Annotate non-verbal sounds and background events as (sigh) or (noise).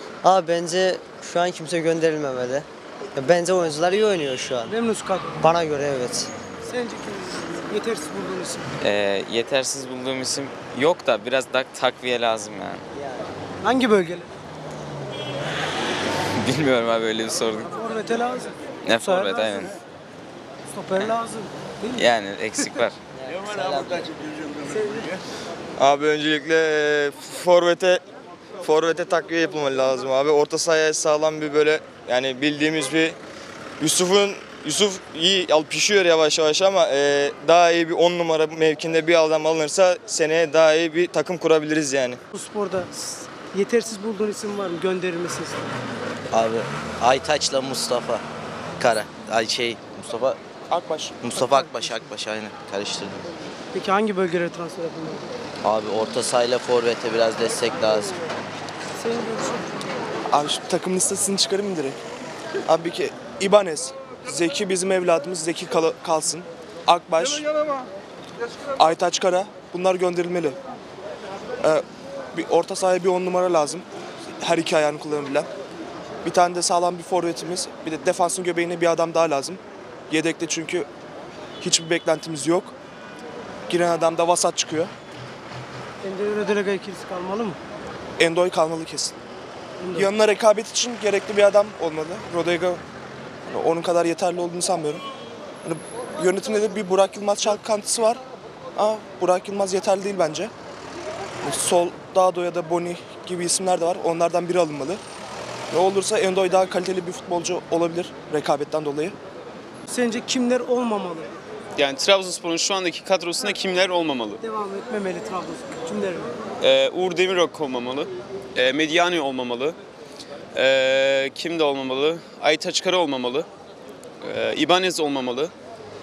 Abi bence şu an kimse gönderilmemeli. Ya bence oyuncular iyi oynuyor şu an. Memnunuz kadro. Bana göre evet. Sence kim? Yetersiz bulduğun isim. Ee, yetersiz bulduğum isim yok da biraz daha takviye lazım yani. Hangi bölgeler? (laughs) Bilmiyorum abi öyle bir sorduk. Forvet'e lazım. Ne Stoper forvet lazım. aynen. Stoper lazım. Değil mi? Yani eksik var. (laughs) Abi öncelikle e, forvete forvete takviye yapılmalı lazım abi. Orta sahaya sağlam bir böyle yani bildiğimiz bir Yusuf'un Yusuf iyi al pişiyor yavaş yavaş ama e, daha iyi bir 10 numara mevkinde bir adam alınırsa seneye daha iyi bir takım kurabiliriz yani. Bu sporda yetersiz bulduğun isim var mı? Gönderilmesi. Abi Aytaç'la Mustafa Kara. Ay şey Mustafa Akbaş. Mustafa Akbaş Akbaş aynen karıştırdım. Peki hangi bölgelere transfer yapılmalı? Abi orta sahayla forvete biraz destek lazım. Senin görüşün. Abi şu takım listesini çıkarayım mı direkt? Abi bir ke İbanez. Zeki bizim evladımız. Zeki kal- kalsın. Akbaş. Aytaç Kara. Bunlar gönderilmeli. Ee, bir orta sahaya bir on numara lazım. Her iki ayağını kullanabilen. Bir tane de sağlam bir forvetimiz. Bir de defansın göbeğine bir adam daha lazım. Yedekte çünkü hiçbir beklentimiz yok. Giren adam da vasat çıkıyor. Ender Ödelega ikilisi kalmalı mı? Endoy kalmalı kesin. Endoy. Yanına rekabet için gerekli bir adam olmalı. Rodega hani onun kadar yeterli olduğunu sanmıyorum. Hani yönetimde de bir Burak Yılmaz çalkantısı var. Ama Burak Yılmaz yeterli değil bence. Hani Sol, Dado ya da Boni gibi isimler de var. Onlardan biri alınmalı. Ne olursa Endoy daha kaliteli bir futbolcu olabilir rekabetten dolayı. Sence kimler olmamalı? Yani Trabzonspor'un şu andaki kadrosunda kimler olmamalı? Devam etmemeli Trabzonspor. Kimler? Ee, Uğur Demirok olmamalı. Ee, Mediani olmamalı. Ee, kim de olmamalı? Aytaç Kara olmamalı. Ee, İbanez olmamalı.